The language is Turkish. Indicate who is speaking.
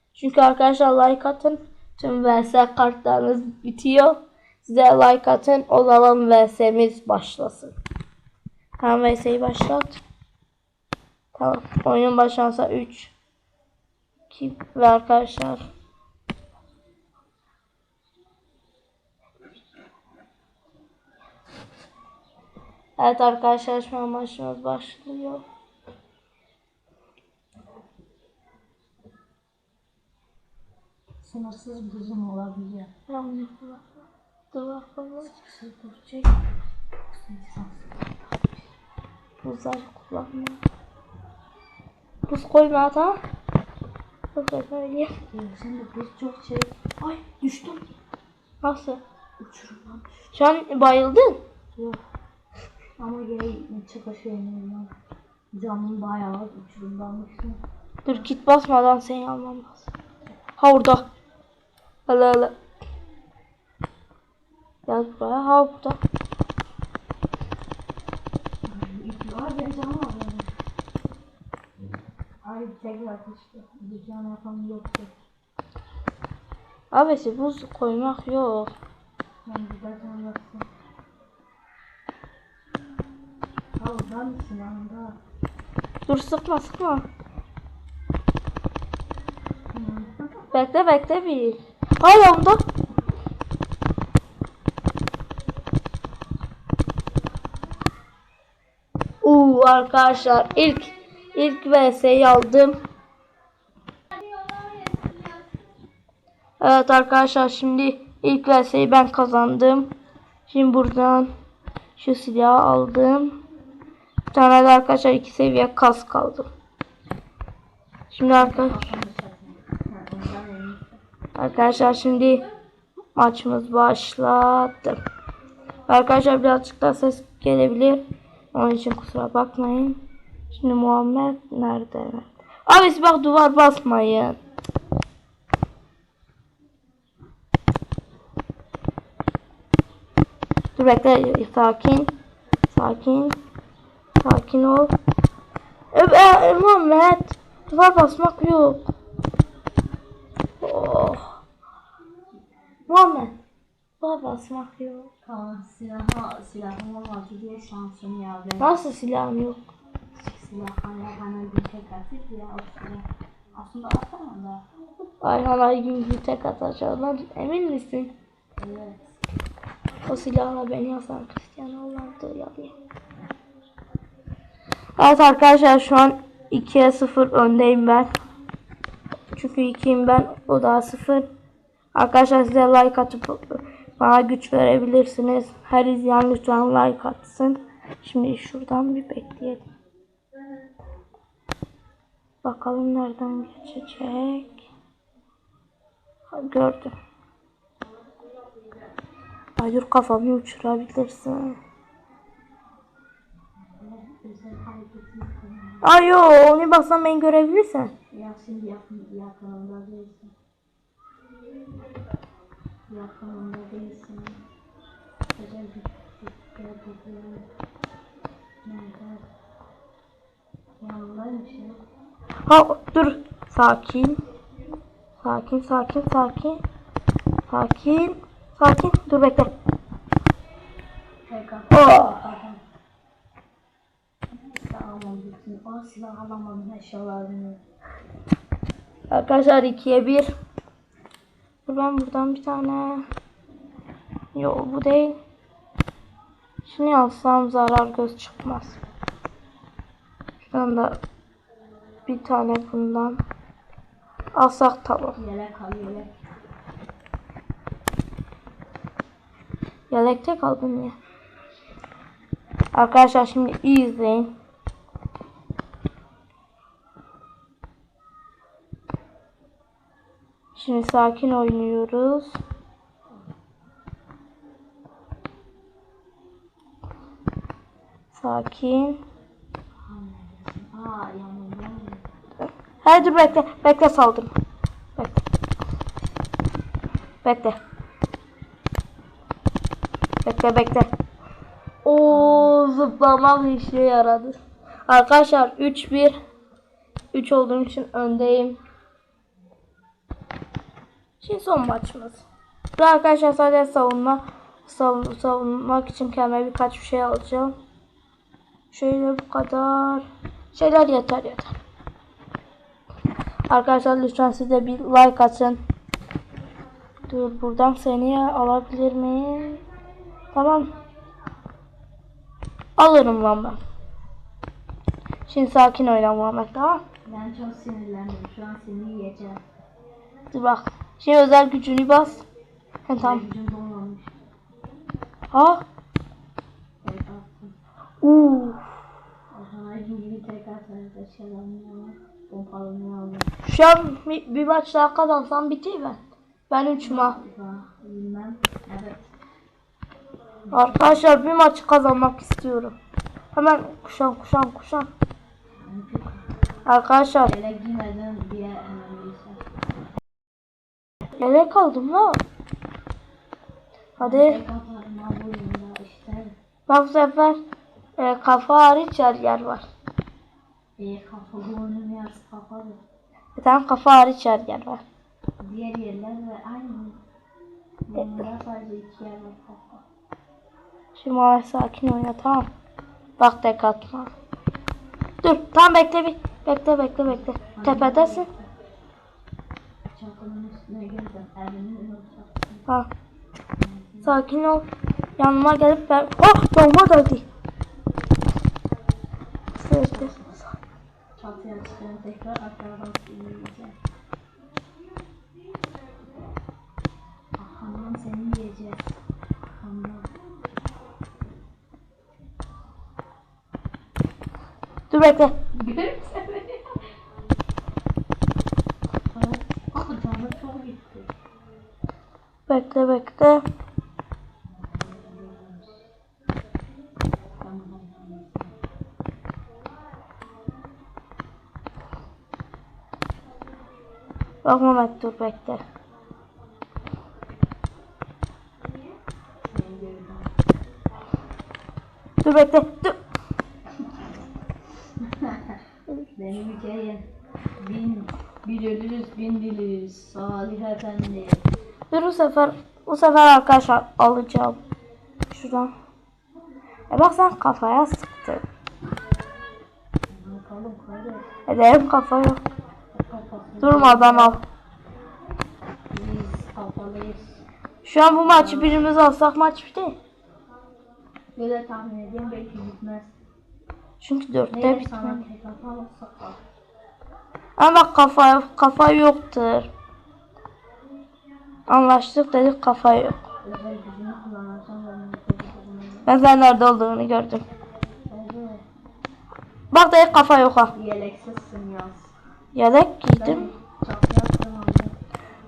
Speaker 1: Çünkü arkadaşlar like atın. Tüm vs kartlarınız bitiyor. Size like atın. O zaman vs'miz başlasın. Tamam vs'yi başlat. Tamam. Oyunun başlansa 3 2 ve arkadaşlar Evet arkadaşlar şu an maçımız başlıyor.
Speaker 2: Sınırsız gücüm olabilir.
Speaker 1: Tamam. Dur bakalım.
Speaker 2: Sıkılacak.
Speaker 1: Buzlar kullanma. Buz koyma tamam. Buz böyle.
Speaker 2: Şimdi biz çok şey... Ay düştüm.
Speaker 1: Nasıl?
Speaker 2: Uçurumdan düştüm.
Speaker 1: Şu an bayıldın.
Speaker 2: Yok. Ama gene çıkışıyorum. Canım bayağı uçurumdan düştüm.
Speaker 1: Dur git basmadan seni almam lazım. Ha orada. Hala hala. Gel buraya. Ha burada.
Speaker 2: Ay var tekrar. Bir can yapan yoktu.
Speaker 1: Abisi buz koymak yok.
Speaker 2: Ben güzel can yaptım. Ha
Speaker 1: Dur sıkma sıkma. Bekle bekle bir. Hala onda. Uuu arkadaşlar ilk ilk VS'yi aldım. Evet arkadaşlar şimdi ilk VS'yi ben kazandım. Şimdi buradan şu silahı aldım. Bir tane de arkadaşlar iki seviye kask aldım. Şimdi arkadaşlar Arkadaşlar şimdi maçımız başladı. Arkadaşlar birazcık da ses gelebilir. Onun için kusura bakmayın. Şimdi Muhammed nerede? Abi bak duvar basmayın. Dur bekle sakin. Sakin. Sakin ol. E, e, Muhammed duvar basmak yok. Oh. Muhammed. Duvar basmak yok.
Speaker 2: Tamam silahı, silahım olmadı diye şansım ya. Ben
Speaker 1: Nasıl silahım yok?
Speaker 2: silah hala bana bir tek atıp ya o silah. Aslında atamam da.
Speaker 1: Ayhanlar gibi bir tek atacağından emin misin?
Speaker 2: Evet.
Speaker 1: O silahla beni yasan Cristiano Ronaldo yapıyor. Evet arkadaşlar şu an 2'ye 0 öndeyim ben. Çünkü 2'yim ben o da 0. Arkadaşlar size like atıp bana güç verebilirsiniz. Her izleyen lütfen like atsın. Şimdi şuradan bir bekleyelim. Bakalım nereden geçecek. Ha, gördüm. Ay dur kafamı uçurabilirsin.
Speaker 2: Özel hareketini kullan.
Speaker 1: Ay yo onu baksan beni görebilirsin.
Speaker 2: Ya şimdi yakın, yakınında değilsin. Yakınında değilsin. Özel bir bir hareketini. Nerede? Yanındaymış ya.
Speaker 1: Ha dur sakin. Sakin sakin sakin. Sakin. Sakin. Dur bekle.
Speaker 2: Tekrar.
Speaker 1: Oh.
Speaker 2: Silah alamadım eşyalarını.
Speaker 1: Arkadaşlar ikiye bir. Ben buradan bir tane. Yok bu değil. Şunu alsam zarar göz çıkmaz. Şuradan da bir tane bundan. Alsak tamam.
Speaker 2: Yelek al yelek.
Speaker 1: Yelekte kaldım ya. Arkadaşlar şimdi iyi izleyin. Şimdi sakin oynuyoruz. Sakin. Hadi dur bekle. Bekle saldım. Bekle. Bekle. Bekle bekle. O zıplamak işe yaradı. Arkadaşlar 3-1 3 olduğum için öndeyim. Şimdi son maçımız. Bu arkadaşlar sadece savunma savun, savunmak için kendime birkaç bir şey alacağım. Şöyle bu kadar. Şeyler yeter yeter. Arkadaşlar lütfen siz de bir like atın. Dur buradan seni alabilir miyim? Tamam. Alırım lan ben. Şimdi sakin oyna Muhammed tamam.
Speaker 2: Ben çok sinirlendim. Şu an seni yiyeceğim.
Speaker 1: Dur bak. Şimdi özel gücünü bas. He, tamam. Ha? Uuu.
Speaker 2: Aldım.
Speaker 1: Şu an bir, bir maç daha kazansam bitiyor ben. Ben 3 ma.
Speaker 2: Bilmem. Evet.
Speaker 1: Arkadaşlar bir maçı kazanmak istiyorum. Hemen kuşan kuşan kuşan. Arkadaşlar
Speaker 2: Ele giymeden diye önemliyse.
Speaker 1: yelek aldım la. Hadi. Bak bu sefer e, kafa hariç her yer var.
Speaker 2: E, kafa boynum yarısı kapalı.
Speaker 1: Bir tane kafa hariç her yer var.
Speaker 2: Diğer yerler de aynı. Bunda sadece iki yer var kafa.
Speaker 1: Şimdi Muhammed sakin oyna tamam. Bak tek atma. Dur tamam bekle bir. Bekle bekle bekle. Tepedesin.
Speaker 2: Üstüne. Elimin.
Speaker 1: Ha. Sakin ol. Yanıma gelip ben... Oh! Bomba geldi. Bekle.
Speaker 2: Çatıya çıkıyorum tekrar aşağıdan sinirleyeceğim. Arkamdan seni yiyeceğiz. Arkamdan.
Speaker 1: Dur bekle.
Speaker 2: Görürsen beni. Ama canı çok gitti.
Speaker 1: Bekle bekle. Bak Mehmet dur bekle. Dur bekle. Dur.
Speaker 2: Beni bir kere bin, bir ölürüz bin diliriz. Salih Efendi.
Speaker 1: Dur bu sefer bu sefer arkadaşlar alacağım. Şuradan. E bak sen kafaya sıktın. Ederim kafa yok.
Speaker 2: Kafası.
Speaker 1: Durmadan al. Şu an bu maçı birimiz alsak maç bitti.
Speaker 2: Böyle tahmin ediyorum belki gitmez.
Speaker 1: Çünkü dörtte
Speaker 2: bak.
Speaker 1: Ama bak kafa, kafa yoktur. Anlaştık dedik kafa yok.
Speaker 2: Ben
Speaker 1: sen nerede olduğunu gördüm. Bak dedik kafa yok ha.
Speaker 2: Yeleksizsin yaz.
Speaker 1: Yedek
Speaker 2: Ben
Speaker 1: giydim.